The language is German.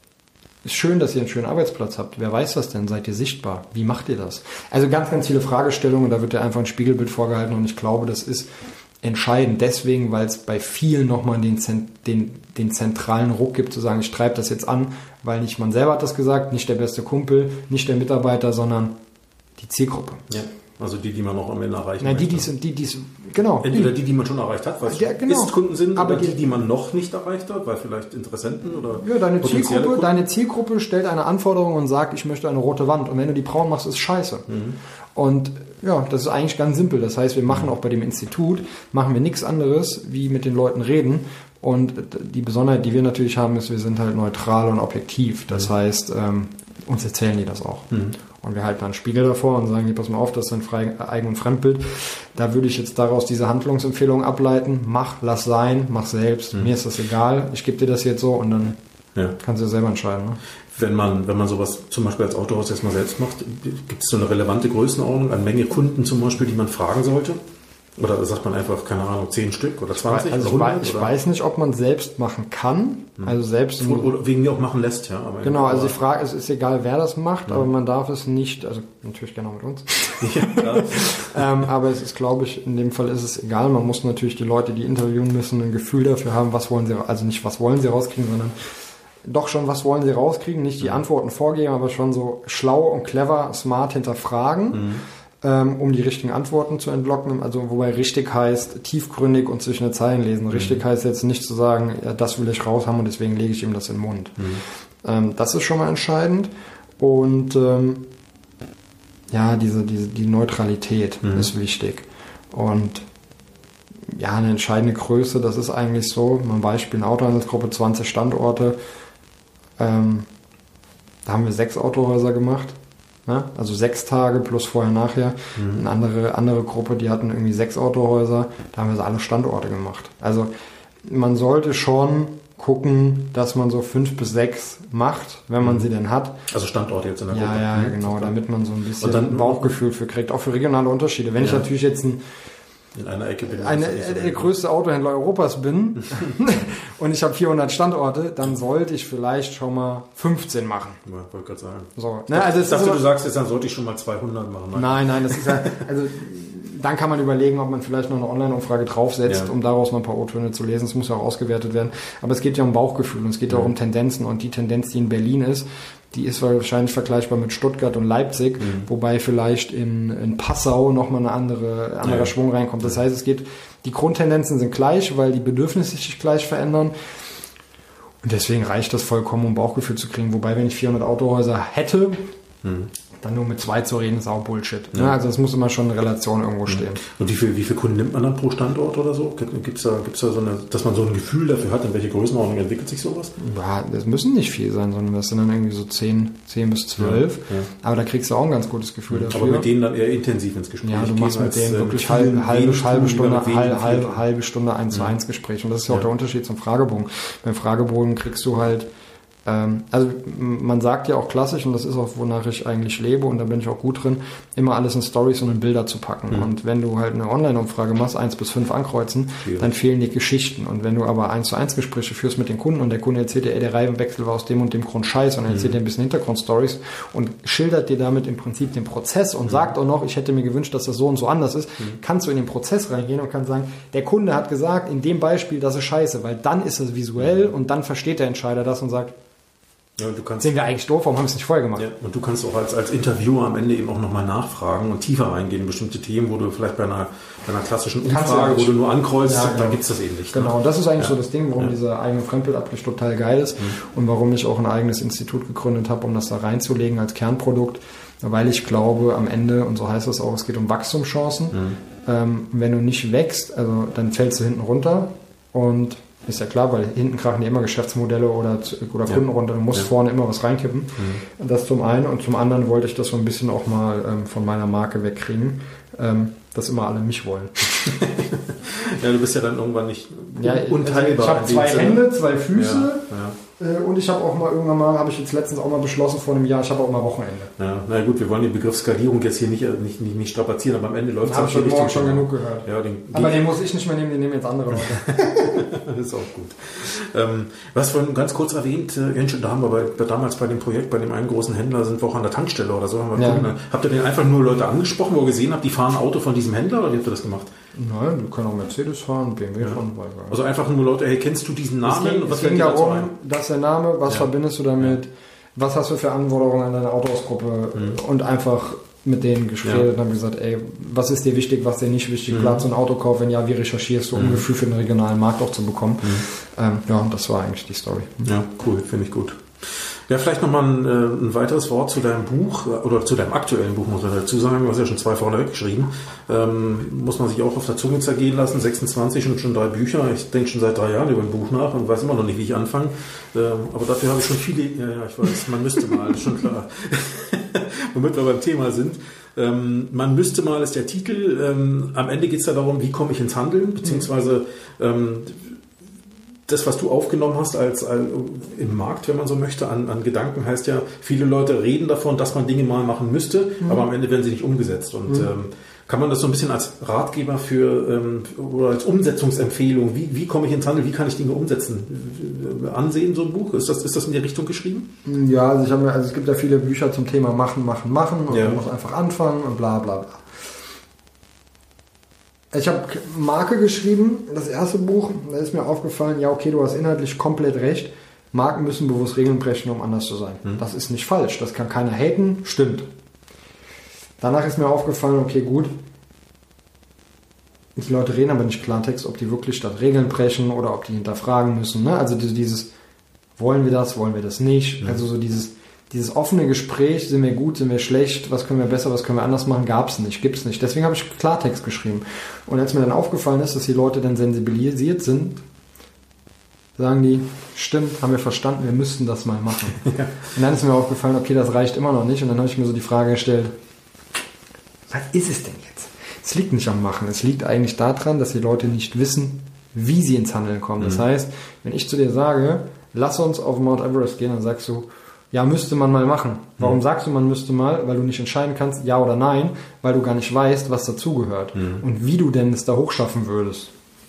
ist schön, dass ihr einen schönen Arbeitsplatz habt. Wer weiß das denn? Seid ihr sichtbar? Wie macht ihr das? Also ganz, ganz viele Fragestellungen. Da wird dir einfach ein Spiegelbild vorgehalten und ich glaube, das ist entscheidend. Deswegen, weil es bei vielen nochmal den, den, den zentralen Ruck gibt, zu sagen, ich treibe das jetzt an, weil nicht man selber hat das gesagt, nicht der beste Kumpel, nicht der Mitarbeiter, sondern die Zielgruppe. Ja. Also die, die man noch am Ende erreichen Nein, die, die, sind, die, die, genau. Entweder die, die man schon erreicht hat, weil es ja, genau. Ist-Kunden sind, aber die, die man noch nicht erreicht hat, weil vielleicht Interessenten oder Ja, deine Zielgruppe, Kunden. deine Zielgruppe stellt eine Anforderung und sagt, ich möchte eine rote Wand. Und wenn du die braun machst, ist scheiße. Mhm. Und ja, das ist eigentlich ganz simpel. Das heißt, wir machen mhm. auch bei dem Institut, machen wir nichts anderes, wie mit den Leuten reden. Und die Besonderheit, die wir natürlich haben, ist, wir sind halt neutral und objektiv. Das mhm. heißt, ähm, uns erzählen die das auch. Mhm. Und wir halten einen Spiegel davor und sagen, hier, pass mal auf, das ist ein Frei Eigen- und Fremdbild. Da würde ich jetzt daraus diese Handlungsempfehlung ableiten. Mach, lass sein, mach selbst. Mhm. Mir ist das egal. Ich gebe dir das jetzt so und dann ja. kannst du selber entscheiden. Ne? Wenn man, wenn man sowas zum Beispiel als Autohaus erstmal selbst macht, gibt es so eine relevante Größenordnung an Menge Kunden zum Beispiel, die man fragen sollte? Oder sagt man einfach, keine Ahnung, 10 Stück oder 20 also oder 100, ich, oder? weiß nicht, ob man selbst machen kann. Hm. Also selbst oder, oder wegen mir auch machen lässt, ja. Genau, also die Frage ist, ist egal, wer das macht, ja. aber man darf es nicht, also natürlich gerne auch mit uns. Ja, ähm, aber es ist, glaube ich, in dem Fall ist es egal. Man muss natürlich die Leute, die interviewen müssen, ein Gefühl dafür haben, was wollen sie, also nicht was wollen sie rauskriegen, sondern doch schon, was wollen sie rauskriegen, nicht die mhm. Antworten vorgeben, aber schon so schlau und clever, smart hinterfragen. Mhm um die richtigen Antworten zu entlocken. Also wobei richtig heißt tiefgründig und zwischen den Zeilen lesen. Richtig mhm. heißt jetzt nicht zu sagen, ja, das will ich raus haben und deswegen lege ich ihm das in den Mund. Mhm. Ähm, das ist schon mal entscheidend. Und ähm, ja, diese, diese, die Neutralität Mhm. ist wichtig. Und ja, eine entscheidende Größe, das ist eigentlich so, ein Beispiel, eine Autohandelsgruppe, 20 Standorte, ähm, da haben wir sechs Autohäuser gemacht. Ne? Also sechs Tage plus vorher, nachher. Eine andere, andere Gruppe, die hatten irgendwie sechs Autohäuser, da haben wir so alle Standorte gemacht. Also man sollte schon gucken, dass man so fünf bis sechs macht, wenn man sie denn hat. Also Standort jetzt in der Ja, Gruppe. ja, Mhm. genau, damit man so ein bisschen Und dann- ein Bauchgefühl für kriegt, auch für regionale Unterschiede. Wenn ich Ja. natürlich jetzt ein, In einer Ecke bin eine, nicht so der größte Autohändler Europas bin und ich habe 400 Standorte, dann sollte ich vielleicht schon mal 15 machen. Ja, wollte gerade sagen. So, ne, also ich dachte, immer, du sagst jetzt, dann sollte ich schon mal 200 machen. nein, nein, das ist ja, also dann kann man überlegen, ob man vielleicht noch eine Online-Umfrage draufsetzt, Ja. um daraus mal ein paar O-Töne zu lesen. Es muss ja auch ausgewertet werden. Aber es geht ja um Bauchgefühl und es geht ja auch um Tendenzen und die Tendenz, die in Berlin ist, die ist wahrscheinlich vergleichbar mit Stuttgart und Leipzig, Mhm. wobei vielleicht in, in Passau nochmal eine andere, anderer Ja. Schwung reinkommt. Das heißt, es geht, die Grundtendenzen sind gleich, weil die Bedürfnisse sich gleich verändern. Und deswegen reicht das vollkommen, um Bauchgefühl zu kriegen. Wobei, wenn ich 400 Autohäuser hätte, dann nur mit zwei zu reden, ist auch Bullshit. Ne? Also es muss immer schon in Relation irgendwo stehen. Und wie viel, wie viel Kunden nimmt man dann pro Standort oder so? Gibt es da, gibt's da so eine, dass man so ein Gefühl dafür hat, in welche Größenordnung entwickelt sich sowas? Ja, das müssen nicht viel sein, sondern das sind dann irgendwie so 10, 10 bis 12. Ja, ja. Aber da kriegst du auch ein ganz gutes Gefühl dafür. Aber mit denen dann eher intensiv ins Gespräch Ja, du machst mit denen äh, wirklich halbe, halbe, halbe tun, Stunde, halbe, halbe, halbe Stunde eins zu eins Gespräch. Und das ist ja auch der Unterschied zum Fragebogen. Beim Fragebogen kriegst du halt, ähm, also m- man sagt ja auch klassisch, und das ist auch, wonach ich eigentlich lebe, und da bin ich auch gut drin, immer alles in Stories und in Bilder zu packen. Und wenn du halt eine Online-Umfrage machst, eins bis fünf ankreuzen, Schwierig. dann fehlen dir Geschichten. Und wenn du aber eins zu eins Gespräche führst mit den Kunden und der Kunde erzählt dir, ey, der Reifenwechsel war aus dem und dem Grund scheiße und er erzählt dir ein bisschen Hintergrundstories und schildert dir damit im Prinzip den Prozess und sagt auch noch, ich hätte mir gewünscht, dass das so und so anders ist, kannst du in den Prozess reingehen und kannst sagen, der Kunde hat gesagt, in dem Beispiel, das ist scheiße, weil dann ist es visuell und dann versteht der Entscheider das und sagt, Ja, und du kannst, sind wir eigentlich doof, warum haben wir es nicht vorher gemacht? ja, und du kannst auch als, als Interviewer am Ende eben auch nochmal nachfragen und tiefer reingehen in bestimmte Themen, wo du vielleicht bei einer, bei einer klassischen Umfrage, ja wo du nur ankreuzt, Ja, dann genau. gibt's das eben nicht. ne? Genau, und das ist eigentlich Ja. so das Ding, warum dieser eigene Fremdbildabgleich total geil ist und warum ich auch ein eigenes Institut gegründet habe, um das da reinzulegen als Kernprodukt, weil ich glaube, am Ende, und so heißt es auch, es geht um Wachstumschancen. Ähm, wenn du nicht wächst, also dann fällst du hinten runter und ist ja klar, weil hinten krachen ja immer Geschäftsmodelle oder, oder Kunden runter, du musst Ja. vorne immer was reinkippen. Das zum einen und zum anderen wollte ich das so ein bisschen auch mal ähm, von meiner Marke wegkriegen, ähm, dass immer alle mich wollen. Ja, du bist ja dann irgendwann nicht Ja, unteilbar. ich habe zwei. Hände, zwei Füße Ja, und ich habe auch mal irgendwann mal, habe ich jetzt letztens auch mal beschlossen vor einem Jahr, ich habe auch mal Wochenende. Ja, na gut, wir wollen den Begriff Skalierung jetzt hier nicht, äh, nicht, nicht, nicht strapazieren, aber am Ende läuft es ich heute Morgen schon genug gehört. Ja, den, Aber den muss ich nicht mehr nehmen, den nehmen jetzt andere Leute. das ist auch gut. Ähm, was vorhin ganz kurz erwähnt, äh, Jens, da haben wir bei, bei, damals bei dem Projekt, bei dem einen großen Händler, sind wir auch an der Tankstelle oder so. Haben wir Ja. Kunden, habt ihr den einfach nur Leute angesprochen, wo ihr gesehen habt, die fahren Auto von diesem Händler oder wie habt ihr das gemacht? Nein, wir können auch Mercedes fahren, BMW fahren, weil Also einfach nur Leute, hey, kennst du diesen es Namen? ging, Was es ging darum, ein? dass der Name, was Ja. verbindest du damit, was hast du für Anforderungen an deine Autohausgruppe und einfach mit denen geredet Mhm. Ja. und haben gesagt, ey, was ist dir wichtig, was dir nicht wichtig, Mhm. Platz und Autokauf, wenn ja, wie recherchierst du, um ein Gefühl für den regionalen Markt auch zu bekommen. Mhm. Ähm, ja, das war eigentlich die Story. Ja, cool, finde ich gut. Ja, vielleicht nochmal ein, äh, ein weiteres Wort zu deinem Buch äh, oder zu deinem aktuellen Buch, muss man dazu sagen. Du hast ja schon zwei vorne weggeschrieben. Ähm, muss man sich auch auf der Zunge zergehen lassen. 26 und schon drei Bücher. Ich denke schon seit drei Jahren über ein Buch nach und weiß immer noch nicht, wie ich anfange. Ähm, aber dafür habe ich schon viele, ja, ja, ich weiß, man müsste mal, schon klar. Womit wir beim Thema sind. Ähm, man müsste mal ist der Titel. Ähm, am Ende geht es ja darum, wie komme ich ins Handeln, beziehungsweise ähm, das, was du aufgenommen hast als, als im Markt, wenn man so möchte, an, an Gedanken, heißt ja, viele Leute reden davon, dass man Dinge mal machen müsste, aber am Ende werden sie nicht umgesetzt. Und ähm, kann man das so ein bisschen als Ratgeber für ähm, oder als Umsetzungsempfehlung, wie, wie komme ich ins Handeln, wie kann ich Dinge umsetzen, äh, ansehen, so ein Buch? Ist das, ist das in die Richtung geschrieben? Ja, also, ich habe also es gibt ja viele Bücher zum Thema machen, machen, machen und Ja. man muss einfach anfangen und bla bla bla. Ich habe Marke geschrieben, das erste Buch, da ist mir aufgefallen, ja okay, du hast inhaltlich komplett recht. Marken müssen bewusst Regeln brechen, um anders zu sein. Das ist nicht falsch, das kann keiner haten, stimmt. Danach ist mir aufgefallen, okay, gut, die Leute reden aber nicht Klartext, ob die wirklich statt Regeln brechen oder ob die hinterfragen müssen. Ne? Also diese- dieses, wollen wir das, wollen wir das nicht. Mhm. Also so dieses, dieses offene Gespräch, sind wir gut, sind wir schlecht, was können wir besser, was können wir anders machen, gab es nicht, gibt's nicht. Deswegen habe ich Klartext geschrieben. Und als mir dann aufgefallen ist, dass die Leute dann sensibilisiert sind, sagen die, stimmt, haben wir verstanden, wir müssten das mal machen. Und dann ist mir aufgefallen, okay, das reicht immer noch nicht. Und dann habe ich mir so die Frage gestellt, was ist es denn jetzt? Es liegt nicht am Machen. Es liegt eigentlich daran, dass die Leute nicht wissen, wie sie ins Handeln kommen. Das heißt, wenn ich zu dir sage, lass uns auf Mount Everest gehen, dann sagst du, ja, müsste man mal machen. Warum sagst du, man müsste mal? Weil du nicht entscheiden kannst, ja oder nein, weil du gar nicht weißt, was dazugehört und wie du denn es da hochschaffen würdest.